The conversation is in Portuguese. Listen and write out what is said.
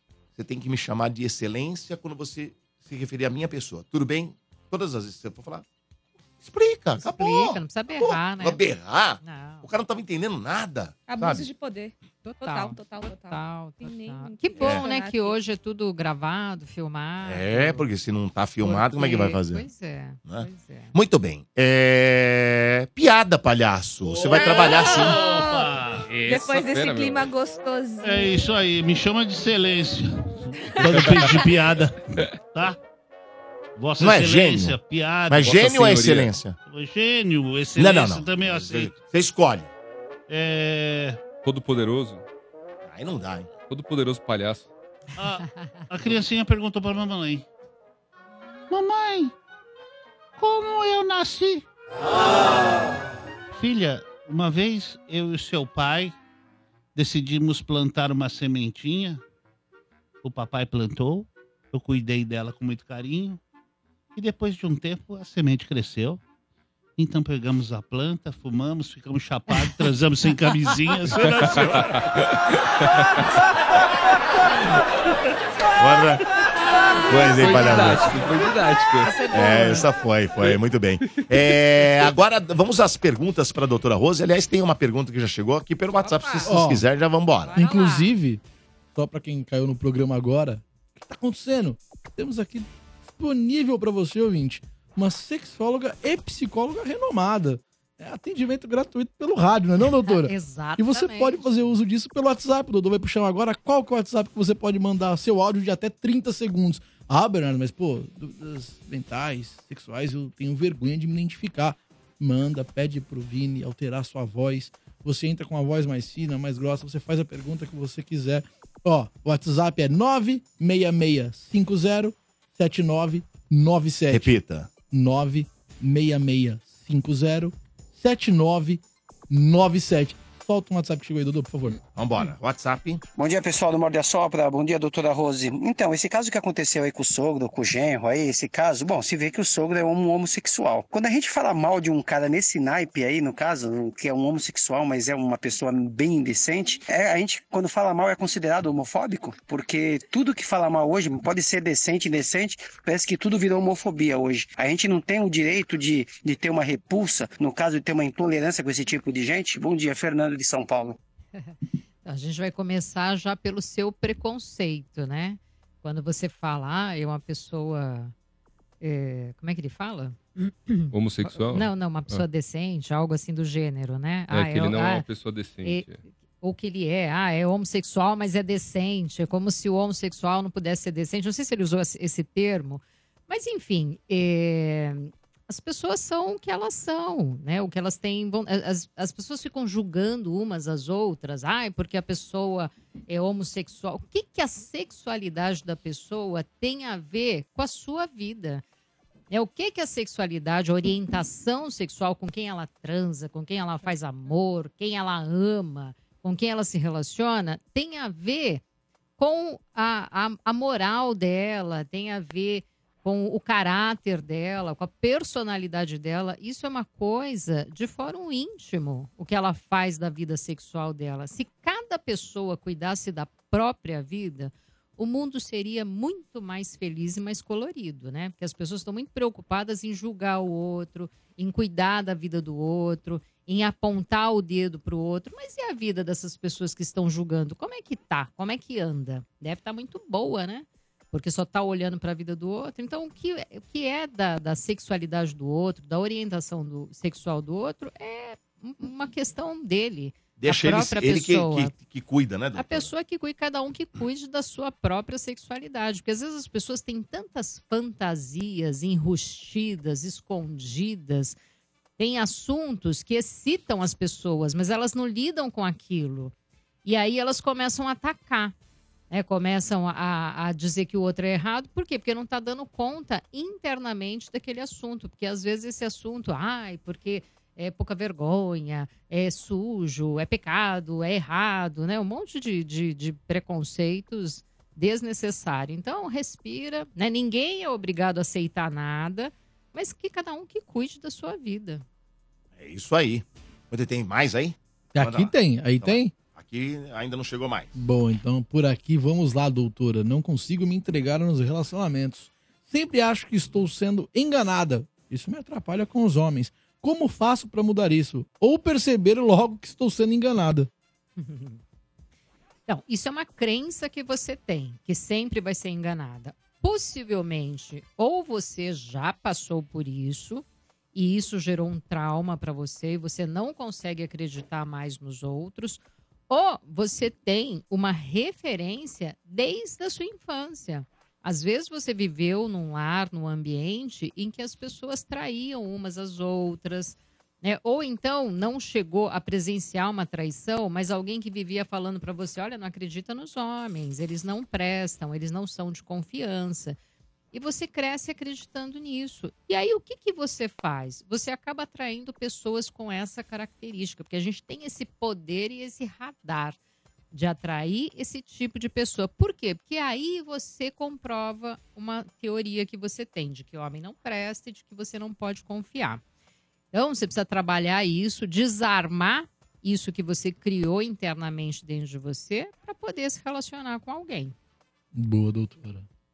você tem que me chamar de excelência quando você se referir à minha pessoa. Tudo bem? Todas as vezes que você for falar, explica, acabou. Explica, não precisa berrar, né? Vai berrar. Não. O cara não tava entendendo nada. Abuso sabe? de poder. Total, Total, total, total. Tem nem- Que bom, É. né? Que hoje é tudo gravado, filmado. É, porque se não tá filmado, como é que vai Porque- fazer? Pois é. Né? Pois é. Muito bem. É... Piada, palhaço. Você vai trabalhar sim. Depois desse Sexta-feira, clima gostosinho. É isso aí, me chama de excelência. Quando pedir piada, tá? Vossa Não é excelência, gênio? piada. Mas Vossa gênio ou é Senhoria. excelência? Gênio, excelência Não, não, não. também eu aceito. Você escolhe. assim. É... Todo poderoso. Aí não dá, hein? Todo poderoso palhaço. A, Ah, a criancinha perguntou pra mamãe. Mamãe, como eu nasci? Filha, uma vez eu e seu pai decidimos plantar uma sementinha. O papai plantou, eu cuidei dela com muito carinho. E depois de um tempo, a semente cresceu. Então pegamos a planta, fumamos, ficamos chapados, transamos sem camisinha. Você nasceu. Bora. Coisa, hein, Foi é, palhaço? didático, foi didático. né? É, essa foi, foi, muito bem. É, agora vamos às perguntas para a doutora Rose. Aliás, tem uma pergunta que já chegou aqui pelo WhatsApp, se vocês Ó. quiserem, já vamos embora. Inclusive, só pra quem caiu no programa agora, o que tá acontecendo? Temos aqui disponível pra você, ouvinte, uma sexóloga e psicóloga renomada. É atendimento gratuito pelo rádio, não é não, doutora? Exatamente. E você pode fazer uso disso pelo WhatsApp. O Dodô vai puxar agora qual que é o WhatsApp que você pode mandar seu áudio de até 30 segundos. Ah, Bernardo, mas pô, dúvidas mentais, sexuais, eu tenho vergonha de me identificar. Manda, pede pro Vini alterar sua voz. Você entra com uma voz mais fina, mais grossa, você faz a pergunta que você quiser. Ó, o WhatsApp é 96650 7997. Repita. 96650 7997. Solta um WhatsApp que chegou aí, Dudu, por favor. Vambora. WhatsApp. Bom dia, pessoal do Morde a Sopra. Bom dia, doutora Rose. Então, esse caso que aconteceu aí com o sogro, com o genro aí, esse caso, bom, se vê que o sogro é um homossexual. Quando a gente fala mal de um cara nesse naipe aí, no caso, que é um homossexual, mas é uma pessoa bem indecente, é, a gente, quando fala mal, é considerado homofóbico? Porque tudo que fala mal hoje pode ser decente, indecente, parece que tudo virou homofobia hoje. A gente não tem o direito de, de ter uma repulsa, no caso, de ter uma intolerância com esse tipo de gente. Bom dia, Fernando de São Paulo. Então, A gente vai começar já pelo seu preconceito, né? Quando você fala, ah, é uma pessoa. é, como é que ele fala? Homossexual? Não, não, uma pessoa Ah. decente, algo assim do gênero, né? É que ele não é ah, uma pessoa decente. é, ou que ele é, ah, é homossexual, mas é decente. É como se o homossexual não pudesse ser decente. Não sei se ele usou esse- esse termo, mas enfim, é, as pessoas são o que elas são, né? O que elas têm. von- As, as pessoas ficam julgando umas às outras, ai, porque a pessoa é homossexual. O que, que a sexualidade da pessoa tem a ver com a sua vida? É o que que a sexualidade, a orientação sexual, com quem ela transa, com quem ela faz amor, quem ela ama, com quem ela se relaciona, tem a ver com a, a, a moral dela, tem a ver com o caráter dela, com a personalidade dela. Isso é uma coisa de fórum íntimo, o que ela faz da vida sexual dela. Se cada pessoa cuidasse da própria vida, o mundo seria muito mais feliz e mais colorido, né? Porque as pessoas estão muito preocupadas em julgar o outro, em cuidar da vida do outro, em apontar o dedo para o outro. Mas e a vida dessas pessoas que estão julgando? Como é que tá? Como é que anda? Deve estar muito boa, né? Porque só tá olhando para a vida do outro. Então, o que, o que é da, da sexualidade do outro, da orientação do- sexual do outro, é um- uma questão dele. Deixa da ele, própria ele que, pessoa. que- que cuida, né, A doutor? pessoa que cuida, cada um que cuide da sua própria sexualidade. Porque às vezes as pessoas têm tantas fantasias enrustidas, escondidas, tem assuntos que excitam as pessoas, mas elas não lidam com aquilo. E aí elas começam a atacar, né? começam a, a dizer que o outro é errado. Por quê? Porque não está dando conta internamente daquele assunto. Porque às vezes esse assunto, ai, porque é pouca vergonha, é sujo, é pecado, é errado, né? Um monte de, de, de preconceitos desnecessários. Então, respira, né? Ninguém é obrigado a aceitar nada, mas que cada um que cuide da sua vida. É isso aí. Mas Tem mais aí? Manda Aqui lá. tem, aí Então, tem. Aqui ainda não chegou mais. Bom, então por aqui vamos lá, doutora. Não consigo me entregar nos relacionamentos. Sempre acho que estou sendo enganada. Isso me atrapalha com os homens. Como faço pra mudar isso? Ou perceber logo que estou sendo enganada? Então, isso é uma crença que você tem, que sempre vai ser enganada. Possivelmente, ou você já passou por isso, e isso gerou um trauma para você, e você não consegue acreditar mais nos outros, ou você tem uma referência desde a sua infância. Às vezes você viveu num lar, num ambiente em que as pessoas traíam umas às outras, né? Ou então não chegou a presenciar uma traição, mas alguém que vivia falando para você, olha, não acredita nos homens, eles não prestam, eles não são de confiança. E você cresce acreditando nisso. E aí o que, que você faz? Você acaba atraindo pessoas com essa característica, porque a gente tem esse poder e esse radar. de atrair esse tipo de pessoa. Por quê? Porque aí você comprova uma teoria que você tem de que o homem não presta e de que você não pode confiar. Então, você precisa trabalhar isso, desarmar isso que você criou internamente dentro de você para poder se relacionar com alguém. Boa, doutora.